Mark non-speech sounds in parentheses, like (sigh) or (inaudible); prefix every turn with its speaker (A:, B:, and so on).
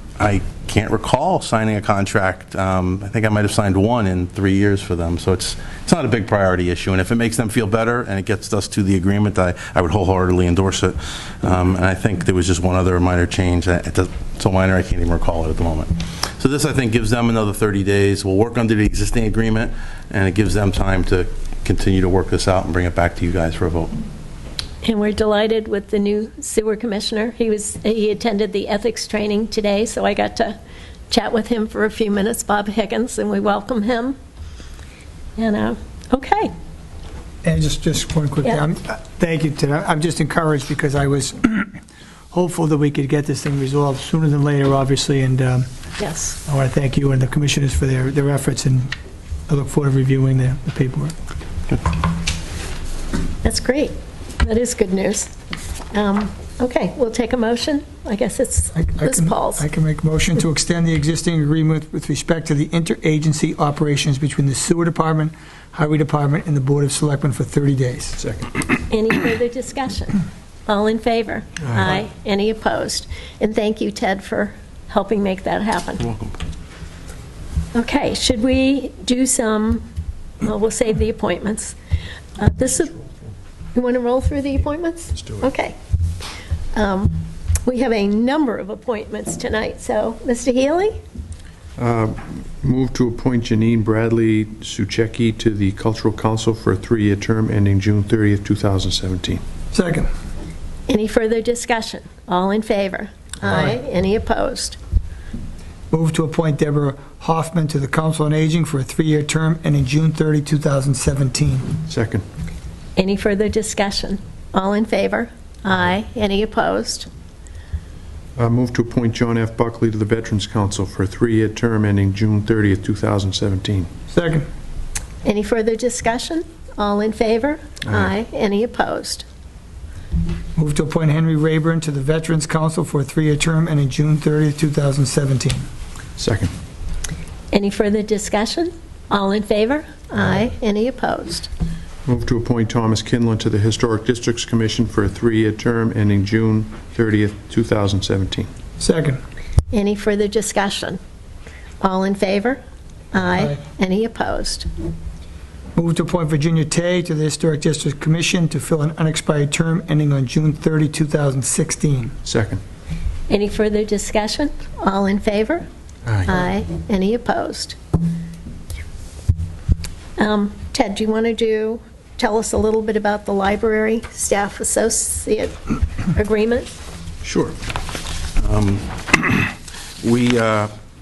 A: I can't recall signing a contract. Um, I think I might have signed one in three years for them, so it's, it's not a big priority issue. And if it makes them feel better and it gets us to the agreement, I, I would wholeheartedly endorse it. Um, And I think there was just one other minor change, that- it does- it's so minor I can't even recall it at the moment. So this, I think, gives them another 30 days. We'll work under the existing agreement, and it gives them time to continue to work this out and bring it back to you guys for a vote.
B: And we're delighted with the new sewer commissioner. He was, he attended the ethics training today, so I got to chat with him for a few minutes, Bob Higgins, and we welcome him. And, uh, okay,
C: And just, just one quick, thing.
B: Yeah.
C: I'm- thank you, Ted. I'm just encouraged because I was (clears throat) hopeful that we could get this thing resolved sooner than later, obviously, and um,
B: yes.
C: I want to thank you and the commissioners for their, their efforts, and I look forward to reviewing the the paperwork.
B: That's great. That is good news. Um, Okay, we'll take a motion. I guess it's
C: I- I
B: Liz
C: can-
B: Paul's.
C: I can make a motion to extend the existing agreement with respect to the interagency operations between the sewer department, highway department, and the board of selectmen for 30 days. Second.
B: Any further discussion? All in favor? Aye. Any opposed? And thank you, Ted, for helping make that happen.
A: welcome.
B: Okay, should we do some, well, we'll save the appointments. Uh, This is, you want to roll through the appointments? Let's do it. Okay. Um, We have a number of appointments tonight, so, Mr. Healy?
D: Move to appoint Janine Bradley Suchecki to the Cultural Council for a three-year term ending June 30th, 2017.
C: Second.
B: Any further discussion? All in favor? Aye. Any opposed?
C: Move to appoint Deborah Hoffman to the Council on Aging for a three-year term ending June 30, 2017.
D: Second.
B: Any further discussion? All in favor? Aye. Any opposed?
D: Uh, Move to appoint John F. Buckley to the Veterans Council for a three-year term ending June 30th, 2017.
C: Second.
B: Any further discussion? All in favor?
D: Aye.
B: Any opposed?
C: Move to appoint Henry Rayburn to the Veterans Council for a three-year term ending June 30, 2017.
D: Second.
B: Any further discussion? All in favor? Aye. Any opposed?
D: Move to appoint Thomas Kinlan to the Historic Districts Commission for a three-year term ending June 30th, 2017.
C: Second.
B: Any further discussion? All in favor? Aye.
C: Aye.
B: Any opposed?
C: Move to appoint Virginia Tay to the Historic District Commission to fill an unexpired term ending on June 30, 2016.
D: Second.
B: Any further discussion? All in favor? Aye. Any opposed? Um, Ted, do you want to do, tell us a little bit about the library staff associate agreement?
A: Sure. Um, We, uh, uh,